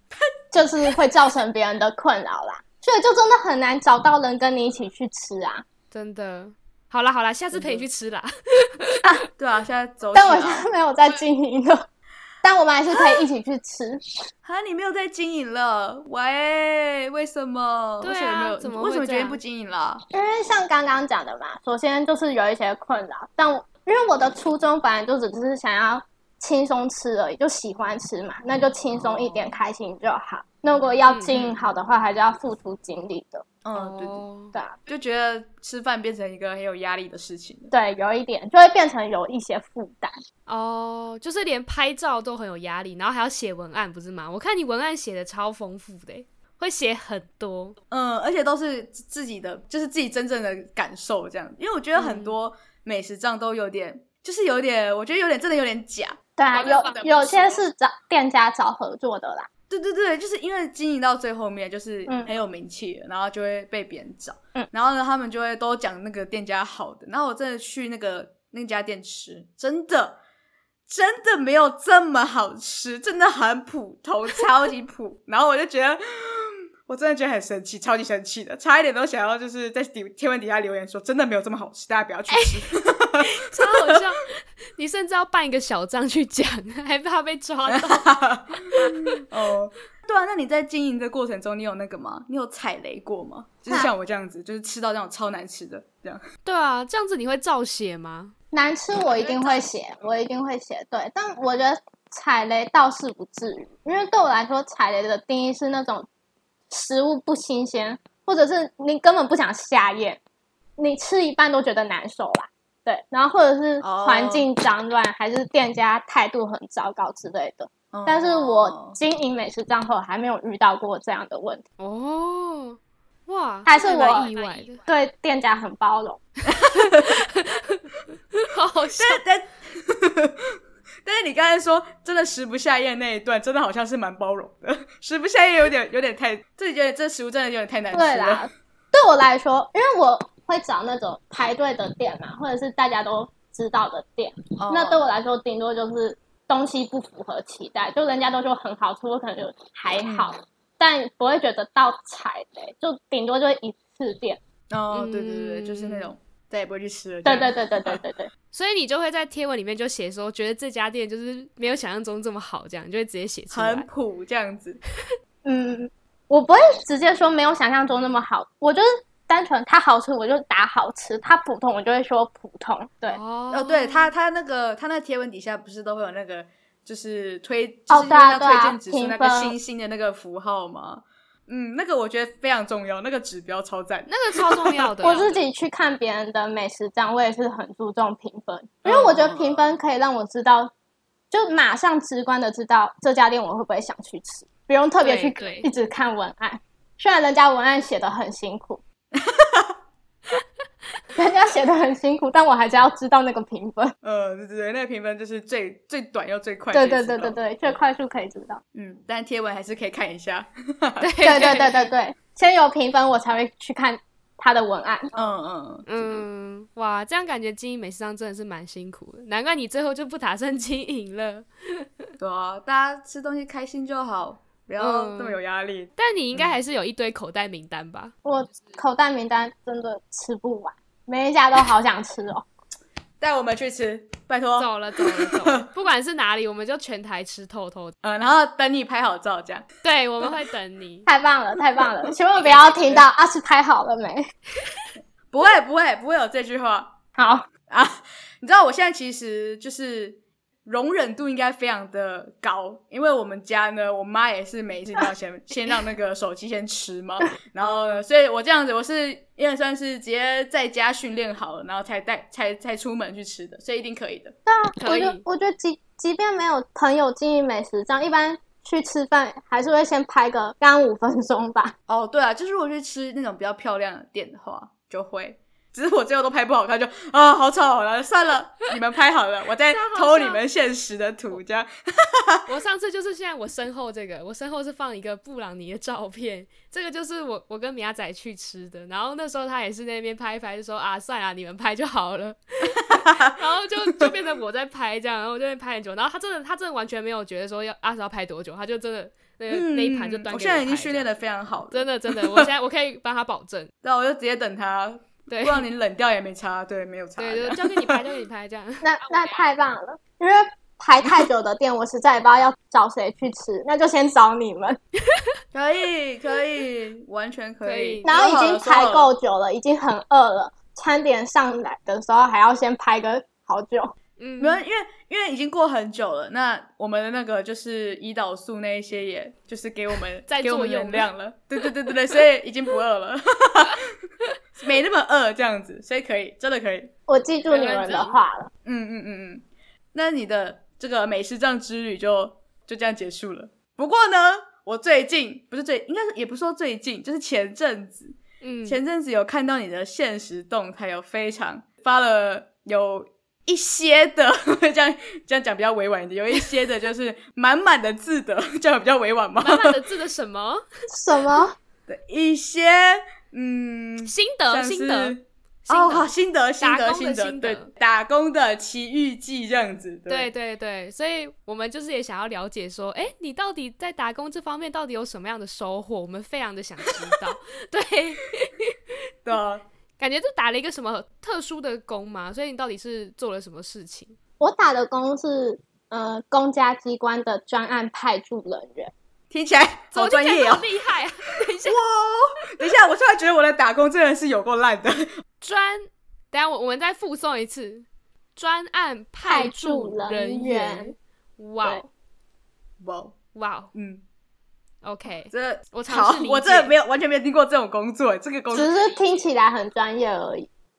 就是会造成别人的困扰啦，所以就真的很难找到人跟你一起去吃啊。真的。好啦好啦，下次陪你去吃啦。对啊，现在走起但我现来在没有在经营 了，但我们还是可以一起去吃。啊！你没有在经营了，喂，为什么？对啊为什么没有？怎么会为什么决这定样不经营了？ 因为像刚刚讲的嘛，首先就是有一些困扰，但我因为我的初衷本来就只是想要轻松吃而已，就喜欢吃嘛，那就轻松一点，开心就好。那如果要经营好的话，还是要付出精力的，嗯，对对哦对啊，就觉得吃饭变成一个很有压力的事情了。对，有一点就会变成有一些负担。哦，就是连拍照都很有压力，然后还要写文案，不是吗？我看你文案写的超丰富的欸，会写很多。嗯，而且都是自自己的，就是自己真正的感受这样。因为我觉得很多美食账都有点，就是有点，我觉得有点真的有点假。对啊，我有就放得不有些是找店家找合作的啦，对对对，就是因为经营到最后面，就是嗯很有名气了，然后就会被别人找。嗯然后呢，他们就会都讲那个店家好的。然后我真的去那个那家店吃，真的真的没有这么好吃，真的很普通，超级普。然后我就觉得，我真的觉得很生气，超级生气的，差一点都想要就是在底贴文底下留言说，真的没有这么好吃，大家不要哎去吃。超好 笑！你甚至要办一个小账去讲，还怕被抓到。哦，对啊，那你在经营的过程中，你有那个吗？你有踩雷过吗？就是像我这样子，就是吃到那种超难吃的这样。对啊，这样子你会照写吗？难吃我一定会写，我一定会写。对，但我觉得踩雷倒是不至于，因为对我来说，踩雷的定义是那种食物不新鲜，或者是你根本不想下咽，你吃一半都觉得难受啦。对，然后或者是哦环境脏乱还是店家态度很糟糕之类的。哦但是我经营美食账号还没有遇到过这样的问题，哦，哇，还是这蛮我意外的，对店家很包容。好好笑。但但是你刚才说真的食不下咽那一段，真的好像是蛮包容的。 食不下咽有点有点太，这有点这食物真的有点太难对吃啦了。，对我来说，因为我会找那种排队的店嘛，或者是大家都知道的店。哦那对我来说，顶多就是东西不符合期待，就人家都说很好吃，我可能就还嗯好，但不会觉得到踩雷，就顶多就一次店。哦，嗯对对对，就是那种再也不会去吃了。对这样对对对对 对对，所以你就会在贴文里面就写说，觉得这家店就是没有想象中这么好，这样你就会直接写出很来。普这样子。嗯，我不会直接说没有想象中那么好，我就是单纯它好吃我就打好吃，它普通我就会说普通。对，哦哦，对他他那个他那贴文底下不是都会有那个就是推就哦是对啊那对啊推荐指数那个评分星星的那个符号吗？嗯，那个我觉得非常重要，那个指标超赞。那个超重要的。啊 我自己去看别人的美食站，我也是很注重评分，因为我觉得评分可以让我知道，就马上直观的知道这家店我会不会想去吃，不用特别去对对 一直看文案。虽然人家文案写的很辛苦，人家写的很辛苦，但我还是要知道那个评分。呃，对对对，那个评分就是最最短又最快。对最对知道对对对，最快速可以知 道。嗯，但贴文还是可以看一下。对对对对对对，先有评分我才会去看他的文案。嗯嗯，嗯，哇，这样感觉经营美食上真的是蛮辛苦的，难怪你最后就不打算经营了。对啊，大家吃东西开心就好，不要嗯那么有压力。但你应该还是有一堆口袋名单吧？我口袋名单真的吃不完，每一家都好想吃哦。带我们去吃，拜托。走了走了走了，不管是哪里，我们就全台吃透透。嗯，然后等你拍好照这样。对，我们会等你。太棒了，太棒了！ 千万不要听到啊，是拍好了没？不会不会不会有这句话。好，啊，你知道我现在其实就是容忍度应该非常的高，因为我们家呢，我妈也是每一次都要先先让那个手机先吃嘛，然后呢，所以我这样子我是因为算是直接在家训练好了，然后才带才才出门去吃的，所以一定可以的。我可以就我觉得即即便没有朋友经营美食这样一般去吃饭还是会先拍个干五分钟吧。哦，对啊，就是如果去吃那种比较漂亮的店的话，就会。只是我最后都拍不好看，就啊、好丑，然后算了，你们拍好了，我 再好偷笑你们现实的图，这样 我上次就是现在我身后这个，我身后是放一个布朗尼的照片， 这个就是我我跟米亚仔去吃的，然后那时候他也是那边拍一拍，就说啊算了，你们拍就好了， 然后就就变成我在拍这样，然后我就在拍很久，然后他真的他真的完全没有觉得说要啊是要拍多久，他就真的那个、那一盘就嗯端给我现在已经拍训练这样。的非常好了，真的真的，我现在我可以帮他保证，对啊，我就直接等他，对不让你冷掉也没差，对，没有差。对， 就交给你拍，交给你拍这样。那那太棒了，因为排太久的店，我实在也不知道要找谁去 吃，那就先找你们。可以可以， 完全可可以以。然后已经排说好够了，久了，已经很饿了，餐点上来的时候还要先拍个好久。嗯，没有，因为因为已经过很久了，那我们的那个就是胰岛素那一些，也就是给我们在给我们作用能 量了。对对对对对，所以已经不饿了， 没那么饿这样子，所以可以，真的可以。我记住你们的话了，嗯嗯嗯嗯，那你的这个美食账之旅就就这样结束了。不过呢，我最近不是最，应该是也不是说最近，就是前阵子，嗯，前阵子有看到你的现实动态，有非常发了有一些的， 这样这样讲比较委婉一点，有一些的就是满满的字的， 这样比较委婉吗？满满的字的 什么什么？对，一些嗯，心像得是心得心哦，得好，心得心打得工的得，心得对，打工的奇遇记这样子， 对对对，所以我们就是也想要了解说，哎，你到底在打工这方面到底有什么样的收获？我们非常的想知道。 对，对啊，感觉就打了一个什么特殊的工嘛，所以你到底是做了什么事情？我打的工是呃公家机关的专案派驻人员，听起来好怎么听专起来业这么哦。厉害啊！等一下， 等一下，我突然觉得我的打工真的是有够烂的。专，等一下我我们再复诵一次，专案派派驻驻人人员员。哇对哇， 哇嗯， ，OK，这我尝好试，理我解这没有完全没有听过这种工作，这个工作只是听起来很专业而已。